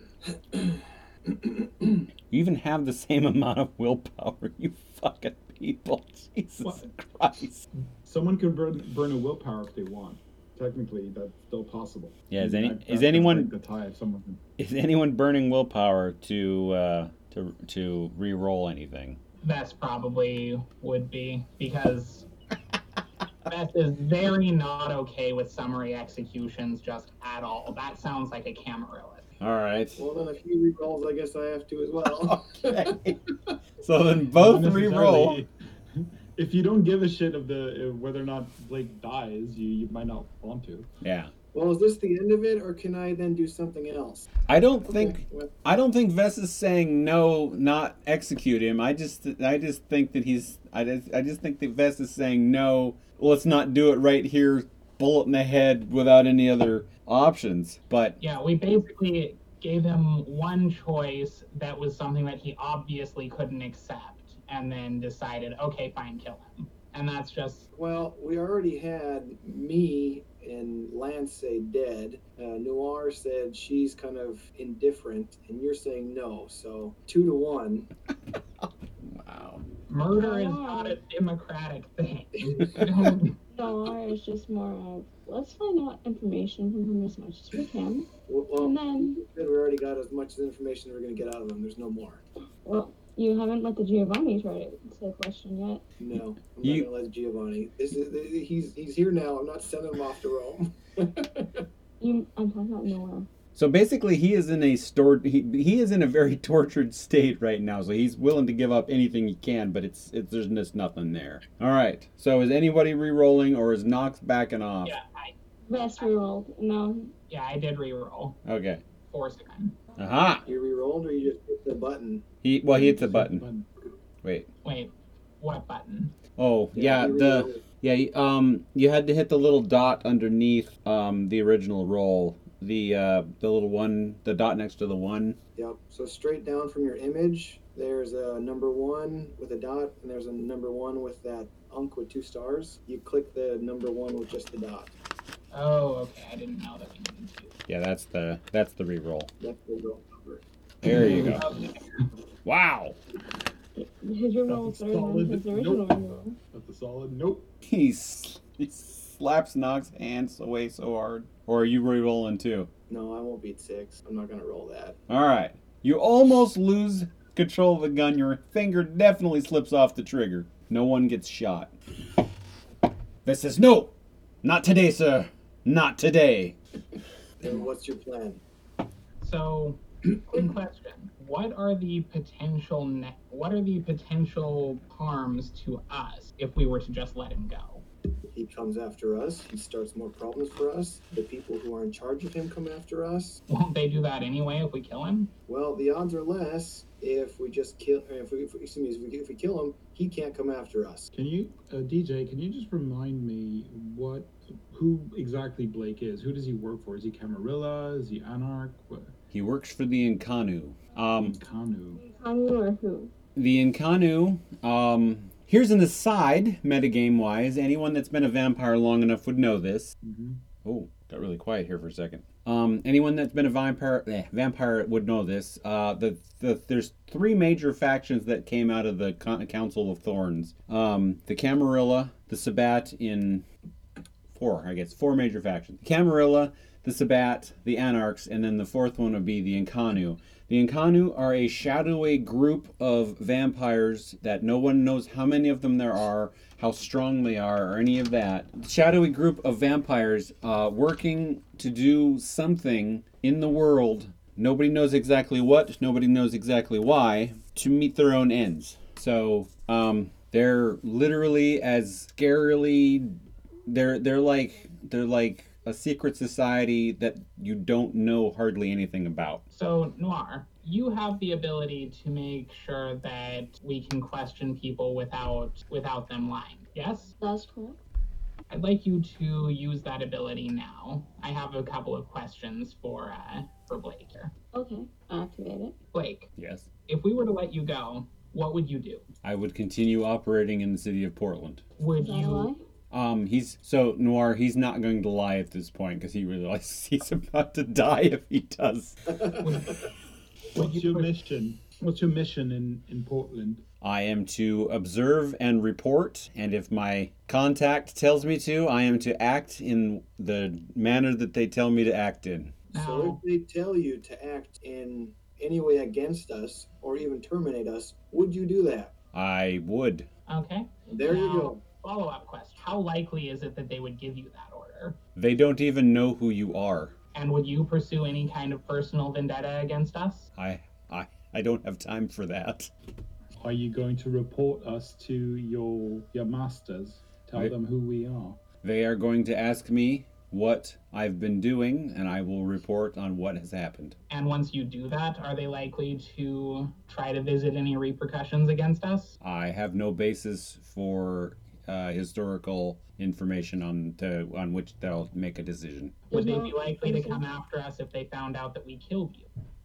you even have the same amount of willpower, you fucking people. Jesus What? Christ. Someone can burn burn a willpower if they want. Technically, that's still possible. Yeah, is any That- that- is that's like anyone the tie if someone can is anyone burning willpower to uh to to re-roll anything? Vess probably would be because Vess is very not okay with summary executions just at all. That sounds like a Camarilla. All right. Well then, if he re-rolls, I guess I have to as well. so then both Not re-roll. necessarily. If you don't give a shit of the uh, whether or not Blake dies, you, you might not want to. Yeah. well, is this the end of it, or can I then do something else? I don't Okay, think well, I don't think Vess is saying no, not execute him. I just, I just think that he's, I just, I just think that Vess is saying no. Let's not do it right here, bullet in the head, without any other options. But Yeah, we basically gave him one choice that was something that he obviously couldn't accept, and then decided, okay, fine, kill him. And that's just Well, we already had me and Lance say dead. Uh, Noir said she's kind of indifferent, and you're saying no. So two to one. wow, murder is not a democratic thing. You don't- No, ours is just more of let's find out information from him as much as we can. Well, well, And then- we said we already got as much information as we're going to get out of them. There's no more. Well, you haven't let the Giovanni try to say question yet. No, I'm You- not going to let Giovanni. This is he's he's here now. I'm not sending him off to Rome. You, I'm talking about Noah. So basically, he is in a stored. He, he is in a very tortured state right now. So he's willing to give up anything he can, but it's, it's there's just nothing there. All right. So is anybody re-rolling or is Knox backing off? yeah, I, Last we rolled. No, yeah, I did reroll Okay. four times. Aha! You re-rolled or you just hit the button? He well, he hit the button. Wait. Wait, what button? Oh yeah, you the re-rolled it. yeah you- um you had to hit the little dot underneath um the original roll the uh the little one the dot next to the one. Yep. So straight down from your image, there's a number one with a dot, and there's a number one with that unk with two stars. You click the number one with just the dot. Oh, okay. I didn't know that we needed to. Yeah, that's the that's the re-roll. That's the roll number. There you go. Okay. Wow. His reroll is That's better than solid. his original Nope. reroll. That's a solid nope. He, s- he slaps Nock's hands away so hard. Or are you re-rolling too? No, I won't beat six. I'm not gonna roll that. All right. You almost lose control of the gun. Your finger definitely slips off the trigger. No one gets shot. This is no, not today, sir. Not today. Then what's your plan? So, quick question: What are the potential ne- What are the potential harms to us if we were to just let him go? He comes after us. He starts more problems for us. The people who are in charge of him come after us. Won't they do that anyway if we kill him? Well, the odds are less if we just kill. uh, If we, if, we- excuse me, if we, if we kill him, he can't come after us. Can you, uh, DJ? Can you just remind me what, who exactly Blake is? Who does he work for? Is he Camarilla? Is he Anarch? What? He works for the Inkanu. Um, Kanu. Kanu or who? the Inkanu. Um, here's an aside, metagame wise. Anyone that's been a vampire long enough would know this. hmm Oh, got really quiet here for a second. Um, anyone that's been a vampire eh, vampire would know this. Uh, the, the there's three major factions that came out of the Con- Council of Thorns. Um, the Camarilla, the Sabbat in four, I guess, four major factions. The Camarilla, the Sabbat, the Anarchs, and then the fourth one would be the Inkanu. The Inkanu are a shadowy group of vampires that no one knows how many of them there are, how strong they are, or any of that. Shadowy group of vampires uh, working to do something in the world. Nobody knows exactly what, nobody knows exactly why, to meet their own ends. So um, they're literally as scarily they're they're like they're like a secret society that you don't know hardly anything about. So, Noir, you have the ability to make sure that we can question people without without them lying. Yes, That's correct. I'd like you to use that ability now. I have a couple of questions for uh, for Blake here. Okay, activate it. Blake, Yes. if we were to let you go, what would you do? I would continue operating in the city of Portland. Would Is that a you? lie? Um, he's so noir. He's not going to lie at this point because he realizes he's about to die if he does. Would What's you your put- mission? What's your mission in in Portland? I am to observe and report, and if my contact tells me to, I am to act in the manner that they tell me to act in. So Now, if they tell you to act in any way against us or even terminate us, would you do that? I would. okay. There you Now, go. Follow up question: How likely is it that they would give you that order? They don't even know who you are. And would you pursue any kind of personal vendetta against us? I I I don't have time for that. Are you going to report us to your your masters? Tell I- them who we are. They are going to ask me what I've been doing and I will report on what has happened. And once you do that, are they likely to try to visit any repercussions against us? I have no basis for uh, historical information on to, on which they'll make a decision. There's Would they no be likely to reason. come after us if they found out that we killed you?